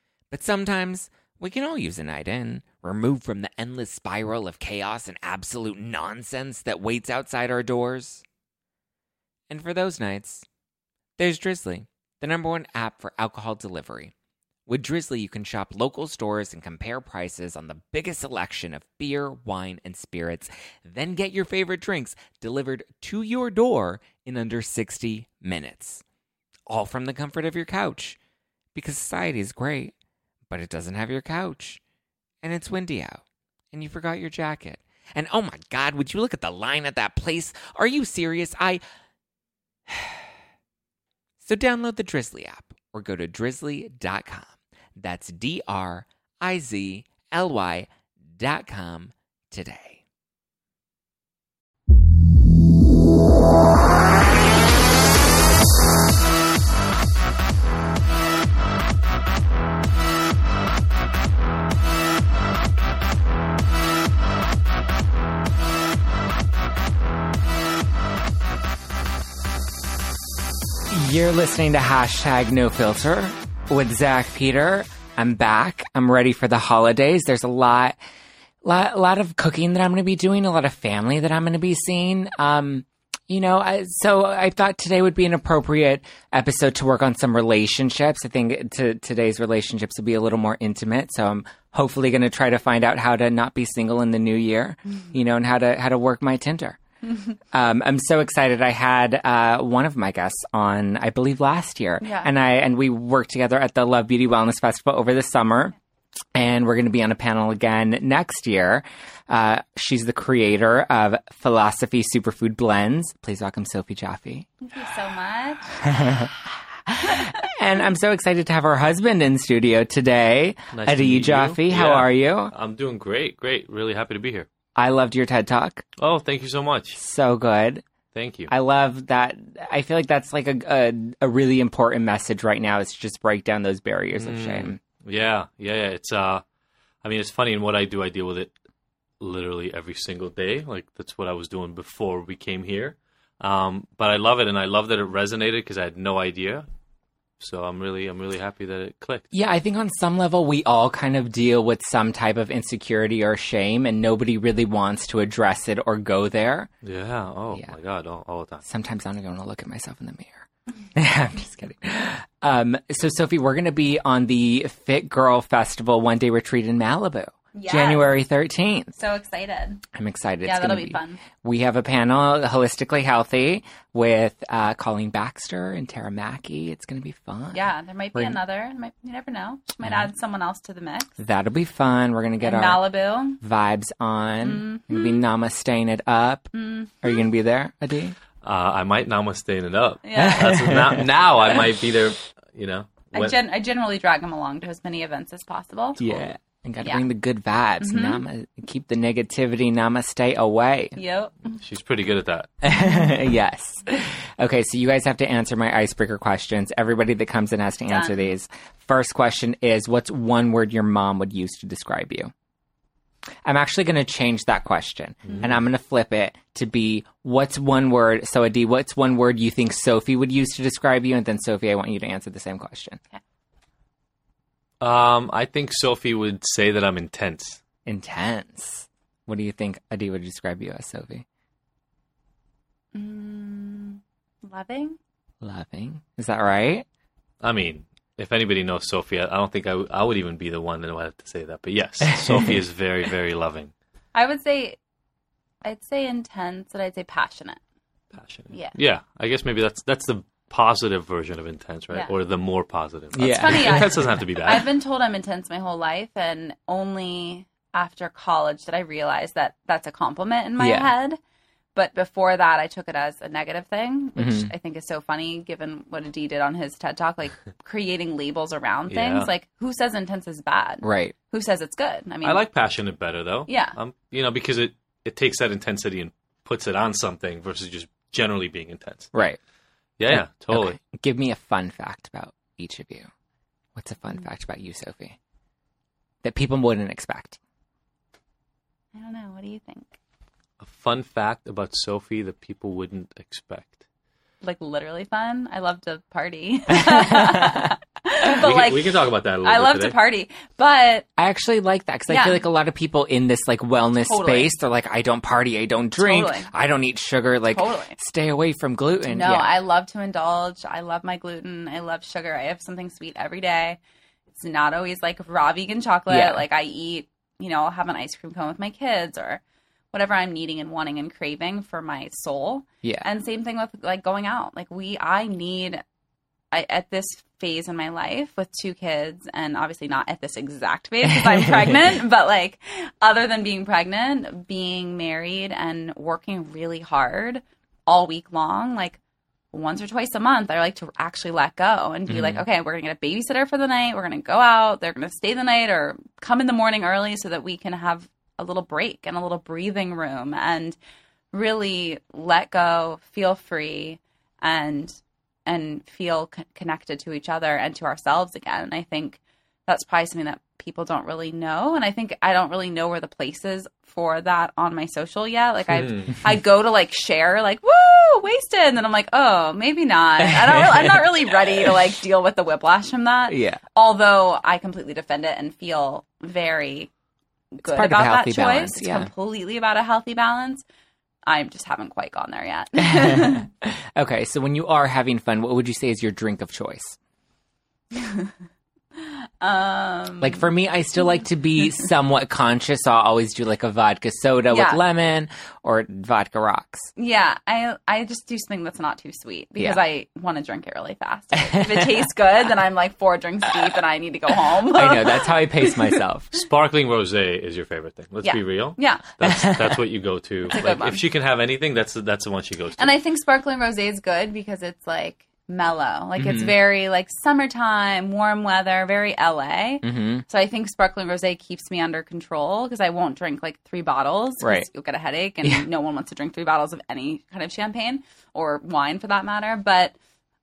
But sometimes we can all use a night in, removed from the endless spiral of chaos and absolute nonsense that waits outside our doors. And for those nights, there's Drizzly, the number one app for alcohol delivery. With Drizzly, you can shop local stores and compare prices on the biggest selection of beer, wine, and spirits, then get your favorite drinks delivered to your door in under 60 minutes. All from the comfort of your couch. Because society is great, but it doesn't have your couch. And it's windy out, and you forgot your jacket. And oh my God, would you look at the line at that place? Are you serious? I. so download the Drizzly app or go to drizzly.com. That's D R I Z L Y dot com today. You're listening to hashtag no filter with Zack Peter. I'm back. I'm ready for the holidays. There's a lot, lot, a lot of cooking that I'm going to be doing, a lot of family that I'm going to be seeing. Um, you know, I, so I thought today would be an appropriate episode to work on some relationships. I think to, today's relationships will be a little more intimate. So I'm hopefully going to try to find out how to not be single in the new year, you know, and how to, how to work my Tinder. um, I'm so excited. I had uh, one of my guests on, I believe, last year, Yeah. and I and we worked together at the Love Beauty Wellness Festival over the summer. And we're going to be on a panel again next year. Uh, she's the creator of Philosophie Superfood Blends. Please welcome Sophie Jaffe. Thank you so much. And I'm so excited to have her husband in studio today, Nice to Adi meet you. Jaffe. How Yeah. are you? I'm doing great, great. Really happy to be here. I loved your TED Talk. Oh, thank you so much. So good. Thank you. I love that. I feel like that's like a, a, a really important message right now is to just break down those barriers of Mm. shame. yeah, yeah, yeah. It's uh, I mean, it's funny in what I do. I deal with it literally every single day. Like that's what I was doing before we came here. Um, but I love it, and I love that it resonated because I had no idea. So I'm really, I'm really happy that it clicked. Yeah, I think on some level we all kind of deal with some type of insecurity or shame, and nobody really wants to address it or go there. Yeah. Oh Yeah. my God. All, all the time. Sometimes I don't even want to look at myself in the mirror. I'm just kidding. Um, so, Sophie, we're going to be on the Fit Girl Festival one day retreat in Malibu, Yes. January 13th. So excited. I'm excited. Yeah, It's gonna that'll be fun. We have a panel, Holistically Healthy, with uh, Colleen Baxter and Tara Mackey. It's going to be fun. Yeah, there might be We're- another. Might, you never know. Might add someone else to the mix. That'll be fun. We're going to get In our Malibu. vibes on. Mm-hmm. We'll be namasteing it up. Are you going to be there, Adi? Uh, I might namaste it up. Yeah. That's now, now I might be there. You know. I, gen- I generally drag them along to as many events as possible. Yeah. And got to Yeah. Mm-hmm. bring the good vibes. Nama- keep the negativity, namaste away. Yep. She's pretty good at that. yes. Okay, so you guys have to answer my icebreaker questions. Everybody that comes in has to answer Done. these. First question is What's one word your mom would use to describe you? I'm actually going to change that question and I'm going to flip it to be what's one word. So, Adi, what's one word you think Sophie would use to describe you? And then, Sophie, I want you to answer the same question. Um, I think Sophie would say that I'm intense. Intense. What do you think Adi would describe you as, Sophie? Mm, loving. Loving. Is that right? I mean, if anybody knows Sophie, I I don't think I, w- I would even be the one that would have to say that. But yes, Sophie is very, very loving, I would say, I'd say intense, and I'd say passionate. passionate. Yeah. yeah. I guess maybe that's that's the positive version of intense, right? Yeah. Or the more positive. Yeah. It's funny. Intense doesn't have to be bad. I've been told I'm intense my whole life, and only after college did I realize that that's a compliment in my Yeah. head. But before that, I took it as a negative thing, which Mhm. I think is so funny given what Adi did on his TED Talk, like creating labels around Yeah. things. Like, who says intense is bad? Right. Who says it's good? I mean, I like passionate better though. Yeah. Um, you know, because it it takes that intensity and puts it on something versus just generally being intense. Right. Yeah, yeah, totally. Okay. Give me a fun fact about each of you. What's a fun Mm. fact about you, Sophie? That people wouldn't expect. I don't know. What do you think? a fun fact about Sophie that people wouldn't expect. Like literally fun. I love to party. we, but can, like we can talk about that a little I bit love today. to party. But I actually like that because I feel like a lot of people in this like wellness Totally. space, they're like, I don't party, I don't drink, Totally. I don't eat sugar. Like, Totally. stay away from gluten. No, yeah. I love to indulge. I love my gluten. I love sugar. I have something sweet every day. It's not always like raw vegan chocolate. Yeah. Like I eat, you know, I'll have an ice cream cone with my kids or whatever I'm needing and wanting and craving for my soul. yeah. And same thing with like going out. Like we, I need, I at this phase in my life with two kids, and obviously not at this exact phase because I'm pregnant, but like other than being pregnant, being married and working really hard all week long, like once or twice a month, I like to actually let go and be like, mm-hmm. okay, we're gonna get a babysitter for the night. We're gonna go out. They're gonna stay the night or come in the morning early so that we can have a little break and a little breathing room and really let go, feel free, and and feel c- connected to each other and to ourselves again. And I think that's probably something that people don't really know. And I think I don't really know where the place is for that on my social yet. Like I Hmm. I go to like share like woo wasted, and then I'm like oh maybe not. I don't. Really, I'm not really ready to like deal with the whiplash from that. yeah. Although I completely defend it and feel very good part of a about that choice. balance, It's yeah. completely about a healthy balance. I just haven't quite gone there yet. okay, so when you are having fun, what would you say is your drink of choice? um, Like for me, I still like to be somewhat conscious. I'll always do like a vodka soda Yeah. with lemon or vodka rocks. yeah, I I just do something that's not too sweet because Yeah. I want to drink it really fast. if it tastes good, then I'm like four drinks deep and I need to go home. I know that's how I pace myself. Sparkling rosé is your favorite thing. Let's Yeah. be real. yeah, That's that's what you go to. Like if she can have anything, that's that's the one she goes to. and I think sparkling rosé is good because it's like mellow, like Mm-hmm. it's very like summertime, warm weather, very LA. hmm So I think sparkling rosé keeps me under control because I won't drink like three bottles. Right. You'll get a headache, and Yeah. no one wants to drink three bottles of any kind of champagne or wine for that matter. But